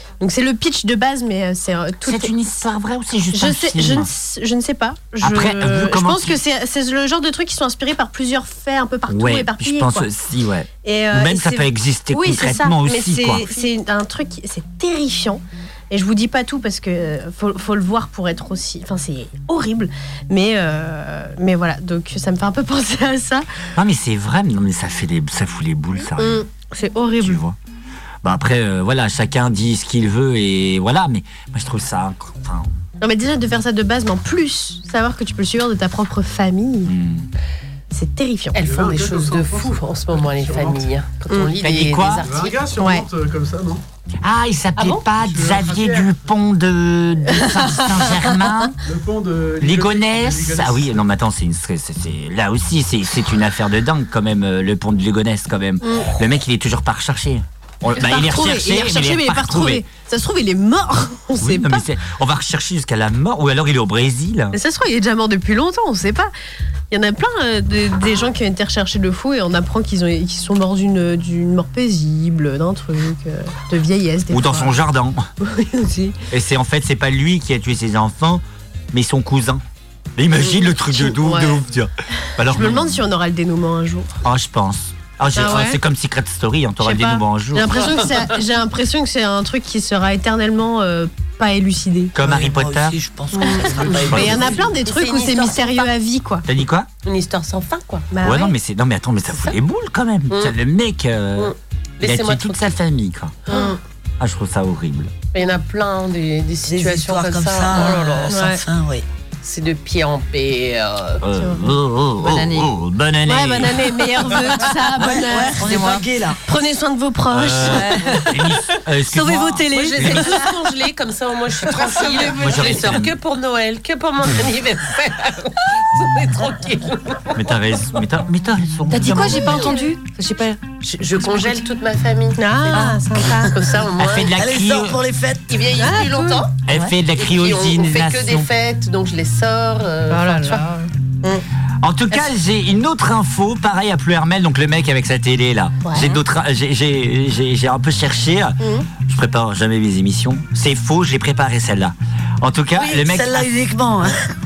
Donc c'est le pitch de base, mais euh, c'est euh, tout. C'est une histoire vraie ou c'est juste Je, un sais, film je, ne, sais- je ne sais pas. Je, Après, vu je comment pense tu- que c'est c'est le genre de trucs qui sont inspirés par plusieurs faits un peu partout Ouais, éparpillés. je pense quoi. aussi, ouais. Et, Ou euh, même et ça c'est- peut exister oui, c'est ça. concrètement mais aussi, c'est- quoi. C'est un truc, c'est terrifiant. Et je vous dis pas tout parce que euh, faut, faut le voir pour être aussi. Enfin, c'est horrible. Mais, euh, mais voilà, donc ça me fait un peu penser à ça. Non, mais c'est vrai, mais non, mais ça fait des, ça fout les boules, ça. Hum, c'est Tu horrible. vois. Bah après, euh, voilà, chacun dit ce qu'il veut et voilà, mais moi je trouve ça. inc- Enfin, Non, mais déjà de faire ça de base, mais en plus, savoir que tu peux le suivre de ta propre famille, hmm. c'est terrifiant. Elles font des Vingt-deux choses de pour cent. fous en ce moment, les Sûrement. familles. hein, Quand on Mmh. Mm. lit T'as des, dit des quoi Il y avait un articles. gars sur Nantes euh, comme ça, non Ah, il s'appelait Ah bon pas Je suis Xavier fier. Dupont de, de Saint- Saint-Germain, Le pont de. Légonesse. Légonesse. Ah oui, non, mais attends, c'est une, c'est- c'est- c'est- là aussi, c'est- c'est une affaire de dingue quand même, euh, le pont de Légonesse quand même. Le mec, il est toujours pas recherché. On- bah, Pas il est retrouvé, recherché, Mm. il est recherché, mais il est pas retrouvé. Ça se trouve, il est mort. On Oui, sait non, pas. mais c'est- on va rechercher jusqu'à la mort, ou alors il est au Brésil. Mais ça se trouve, il est déjà mort depuis longtemps, on sait pas. Il y en a plein euh, de- des gens qui ont été recherchés de fou et on apprend qu'ils ont- qu'ils sont morts d'une d'une mort paisible, d'un truc, euh, de vieillesse. des Ou dans son fois. jardin. Oui, aussi. Et c'est en fait, c'est pas lui qui a tué ses enfants, mais son cousin. Mais imagine le truc de ouf, de Ouais. ouf, tiens. Alors, Je me demande si on aura le dénouement un jour. Oh, je pense. Ah, je- Ah ouais C'est comme Secret Story, hein, on t'aura Je le sais pas. dénouement un jour. J'ai l'impression que c'est- j'ai l'impression que c'est un truc qui sera éternellement euh, pas élucidé. Comme Harry Oui, moi Potter. aussi, je pense que ça sera pas Mais il y en a évident. plein des trucs une où c'est histoire mystérieux sympa. à vie, quoi. T'as dit quoi Une histoire sans fin, quoi. Bah ouais, ouais. non mais c'est non mais attends mais ça fout les boules quand même. Tiens, Le mec euh, Mm. il a Laissez-moi tué toute sa famille quoi. Mm. Hum. Ah je trouve ça horrible. Il y en a plein hein, des, des Des situations histoires comme, ça. Oh là là. euh, sans Ouais. fin, oui. C'est de pire en pire. Euh, oh, oh, Bonne oh, année. oh, bonne année. Ouais, bonne année, meilleurs vœux, tout ça, bonne heure. On est paquet là. Prenez soin de vos proches. Euh, Denis, euh, excuse-moi. Sauvez vos télés. Moi, je les ai tous congelés, comme ça, au moins, je suis tranquille. Moi, je j'aurais les été sors la- que pour Noël, que pour mon anniversaire. On est tranquille. Mais t'as raison. Mais t'as, mais t'as raison. T'as dit quoi J'ai pas entendu. J'ai pas. Je, je congèle toute ma famille. Ah, sympa. Comme ça, au Elle moins, fait de la Allez, cryo. sort pour les fêtes. ils vieillissent Ah, plus cool. longtemps. Elle fait de la Et puis, on, on fait que des cryogénisation. fêtes, donc je les sors. euh, Oh là enfin, tu vois. là. Mm. En tout cas, j'ai une autre info, pareil à Pluhermel, donc le mec avec sa télé là. J'ai d'autres, j'ai- j'ai j'ai- j'ai un peu cherché. Mm. Je prépare jamais mes émissions. C'est faux, je l'ai préparé celle-là. En tout cas, le mec, Celle-là uniquement. hein.